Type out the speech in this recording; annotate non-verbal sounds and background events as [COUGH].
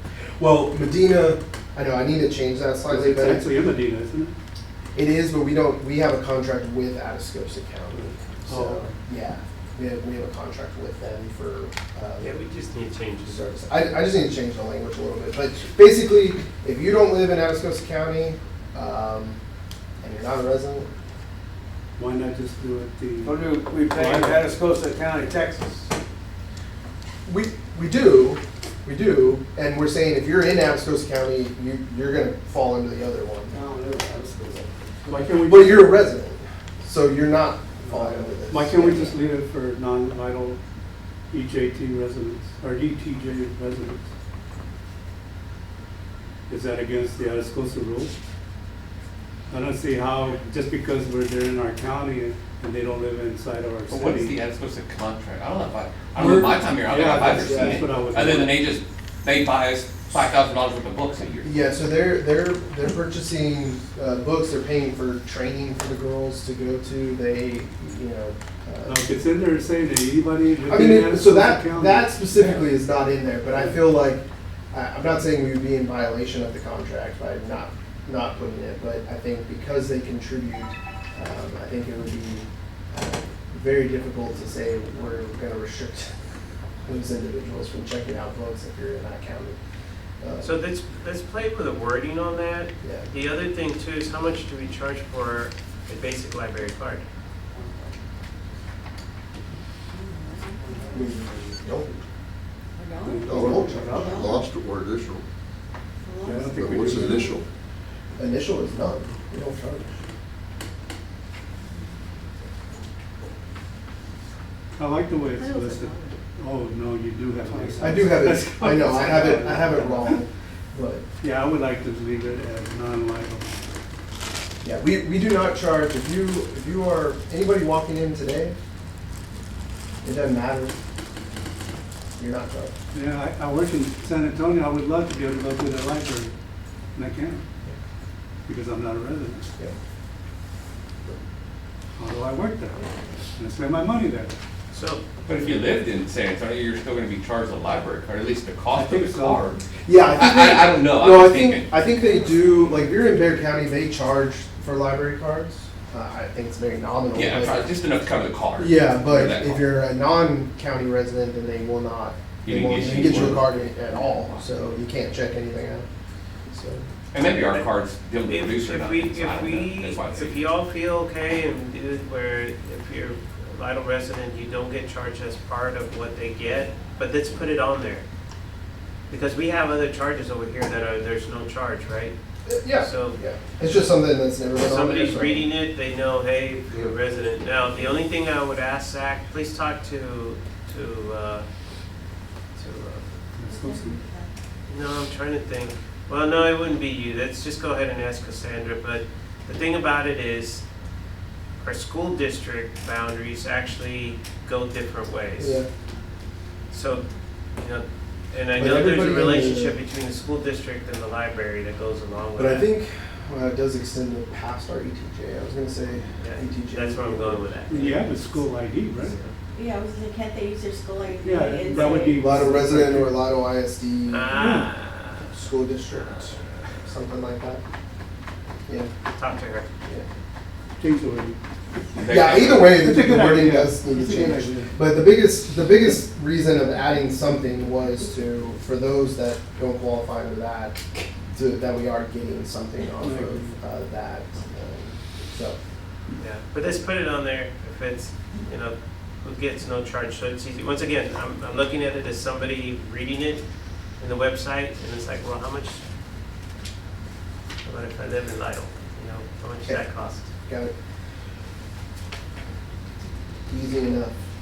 Well, Medina, I know, I need to change that slightly, It's but it's- actually in Medina, isn't it? it is, but we don't, we have a contract with Atascosa County. So, Oh. yeah, we have, we have a contract with them for, Yeah, uh, we just need changes. service. I, I just need to change the language a little bit, but basically, if you don't live in Atascosa County, um, and you're not a resident, Why not just do it What the, do we pay in Atascosa County, Texas? we, we do, we do, and we're saying if you're in Atascosa County, you, you're gonna fall into the other one. No, no, Atascosa. why can't we? But you're a resident, so you're not falling under this. Why can't we just leave it for non-vital EJT residents, or ETJ residents? Is that against the Atascosa rules? I don't see how, just because we're there in our county and they don't live inside of our But what is the city. Atascosa contract? I don't know if I, I don't know if my time here, I don't know if Yeah, I've ever that's- seen that's it. what I was Other than wondering. they just, they buy us five thousand dollars worth of books a year. Yeah, so they're they're they're purchasing uh, books. They're paying for training for the girls to go to. They, you know. Uh, Like, it's in there saying that anybody I mean, living in it- so Atascosa that County. that specifically is not in there, but I feel like I, I'm not saying we would be in violation of the contract by not not putting it, but I think because they contribute, um, I think it would be uh, very difficult to say we're going to restrict those individuals from checking out books if you're in that county. Uh, So let's, let's play with the wording on that. yeah. The other thing too is how much do we charge for a basic library card? We don't No, Oh, no, Lost or additional, Yeah, I don't think but we what's do. initial? Initial is none, we don't charge. I like the way it's listed. Oh, no, you do have license. I do have That's- [LAUGHS] it, I know, I have it, I have it wrong, but, Yeah, I would like to leave it as non-liable. yeah, we, we do not charge, if you, if you are, anybody walking in today, it doesn't matter, you're not charged. Yeah, I, I work in San Antonio, I would love to be able to go to the library, and I can't, because I'm not a resident, Yeah. although I work there, and I spend my money there. So, But if you lived in San Antonio, you're still gonna be charged a library card, at least the cost I of think the so. card. Yeah, I think I- they- I- I don't know. I'm No, I just think, thinking. I think they do, like, if you're in Bear County, they charge for library cards, uh, I think it's very nominal. Yeah, but- probably just enough to cover the card. Yeah, For but that if card. you're a non-county resident, then they will not, You they didn't won't get get you a any card at at all, so you can't check anything out. So, And maybe our cards don't if, produce or if we, nothing, so I if don't know, that's why we, it's. if y'all feel okay and do it where if you're a vital resident, you don't get charged as part of what they get, but let's put it on there. Because we have other charges over here that are, there's no charge, right? yeah, So- yeah, it's just something that's never been on If there, somebody's so- reading it, they know, hey, if you're a resident. Now, the only thing I would ask, Zach, please talk to, to, uh, to, It's supposed to- uh, no, I'm trying to think. Well, no, it wouldn't be you. Let's just go ahead and ask Cassandra. But the thing about it is, our school district boundaries actually go different ways. Yeah, So, you know, and I But know everybody there's a in the- relationship between the school district and the library that goes along but with that. I think, well, it does extend it past our ETJ, I was gonna say E Yeah, ETJ. That's where I'm going with that. You have a school ID, right? Yeah, I was like, can't they use their school ID? Yeah, that would uh, be. Lotto resident or Lotto ISD, Ah, school district, something like that. Yeah, talk to her. yeah. Change the wording. Yeah, either way, It's a the good wording idea. does need It's to a good change. idea. But the biggest, the biggest reason of adding something was to, for those that don't qualify under that, to, that we are getting something off of, uh, that, um, so. Yeah, but let's put it on there if it's, you know, who gets no charge, so it's easy. Once again, I'm, I'm looking at it as somebody reading it in the website, and it's like, well, how much? How about if I live in Lidle, you know, how much does that cost? Got it. Easy enough.